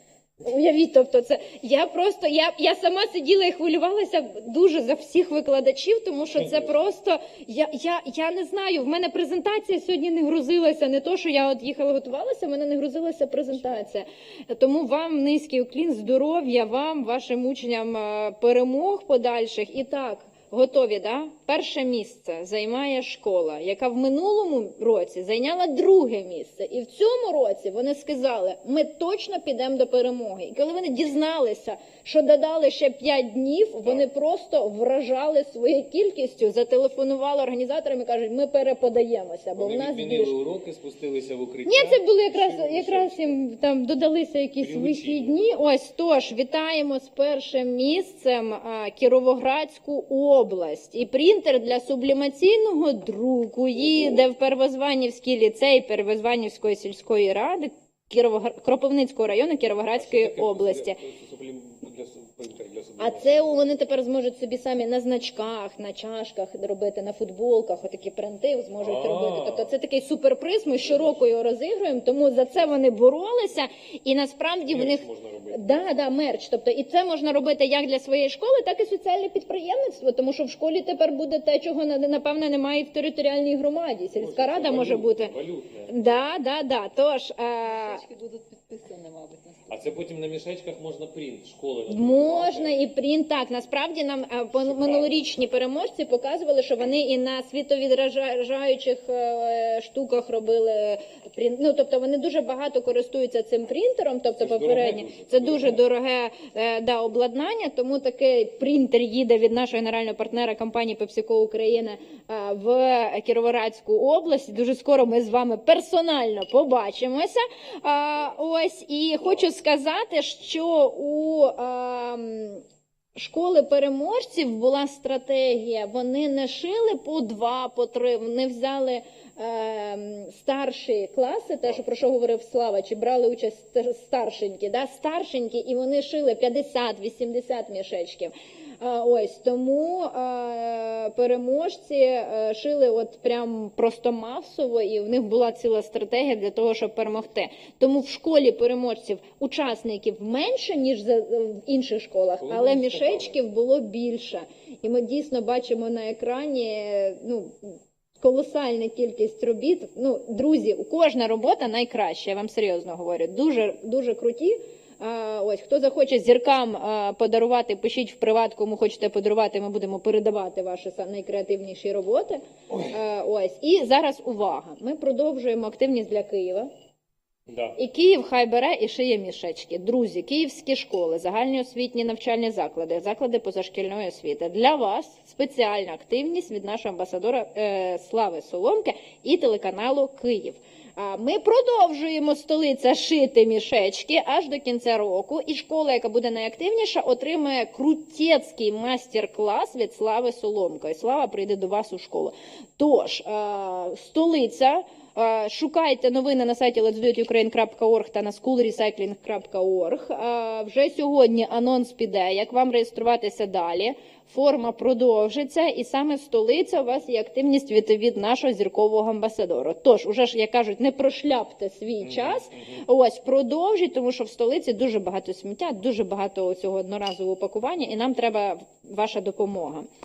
Уявіть, тобто, це я просто я, я сама сиділа і хвилювалася дуже за всіх викладачів, тому що це просто я, я, я не знаю. В мене презентація сьогодні не грузилася. Не то, що я от їхала, готувалася, в мене не грузилася презентація. Тому вам низький уклін, здоров'я, вам, вашим учням е, перемог подальших. І так, готові, да? Перше місце займає школа, яка в минулому році зайняла друге місце. І в цьому році вони сказали, ми точно підемо до перемоги. І коли вони дізналися, що додали ще 5 днів, вони просто вражали своєю кількістю, зателефонували організаторам і кажуть, ми переподаємося, бо Вони в нас відмінили більше. уроки, спустилися в укриття. Ні, це були якраз якраз їм там додалися якісь вихідні. Ось тож вітаємо з першим місцем а, Кіровоградську область. І принтер для сублімаційного друку їде в Первозванівський ліцей Первозванівської сільської ради Кіровогр... Кропивницького району Кіровоградської області. сублім- принтер, для А це вони тепер зможуть собі самі на значках, на чашках робити, на футболках, отакі принти зможуть А. робити. Тобто це такий суперприз, ми щороку його розігруємо, тому за це вони боролися. І насправді в Мерч них можна робити. Да, да, мерч. Тобто, і це можна робити як для своєї школи, так і соціальне підприємництво, тому що в школі тепер буде те, чого на- напевне немає і в територіальній громаді. Сільська рада може бути. Валютне. Да, да, да. Тож е, Мішечки будуть підписані, мабуть. А це потім на мішечках можна принт школи. Можна і принт так. Насправді нам е, по- минулорічні переможці показували, що вони і на світовідражаючих е, штуках робили принт. Ну тобто вони дуже багато користуються цим принтером. Тобто, Це ж попередні дуже, це дуже дороге. е, да, обладнання. Тому такий принтер їде від нашого генерального партнера компанії PepsiCo Україна е, в Кіровоградську область. Дуже скоро ми з вами персонально побачимося. А, ось і хочу сказати, що у ем, школи переможців була стратегія. Вони не шили по два, по три. Вони взяли е, старші класи, те, що про що говорив Слава, чи брали участь стар- старшенькі, да? старшенькі, і вони шили 50-80 мішечків. Ось тому е, переможці е, шили от прям просто масово, і в них була ціла стратегія для того, щоб перемогти. Тому в школі переможців учасників менше ніж в інших школах, але мішечків було більше. І ми дійсно бачимо на екрані е, ну. Колосальна кількість робіт. Ну, друзі, у кожна робота найкраща. Я вам серйозно говорю. Дуже дуже круті. Ось хто захоче зіркам подарувати, пишіть в приват, кому хочете подарувати. Ми будемо передавати ваші найкреативніші роботи. Ось і зараз увага. Ми продовжуємо активність для Києва. Да. І Київ хай бере і шиє мішечки. Друзі, київські школи, загальні освітні навчальні заклади, заклади позашкільної освіти. Для вас спеціальна активність від нашого амбасадора е, Слави Соломки і телеканалу Київ. А Ми продовжуємо столиця шити мішечки аж до кінця року. І школа, яка буде найактивніша, отримає крутецький майстер-клас від Слави Соломко. І Слава прийде до вас у школу. Тож, е, столиця. Е, Шукайте новини на сайті let'sdoitukraine.org та на schoolrecycling.org. Е, Вже сьогодні анонс піде, як вам реєструватися далі. Форма продовжиться, і саме столиця у вас є активність від, від нашого зіркового амбасадора. Тож, уже ж як кажуть, не прошляпте свій час. Ось продовжіть, тому що в столиці дуже багато сміття, дуже багато цього одноразового пакування, і нам треба ваша допомога.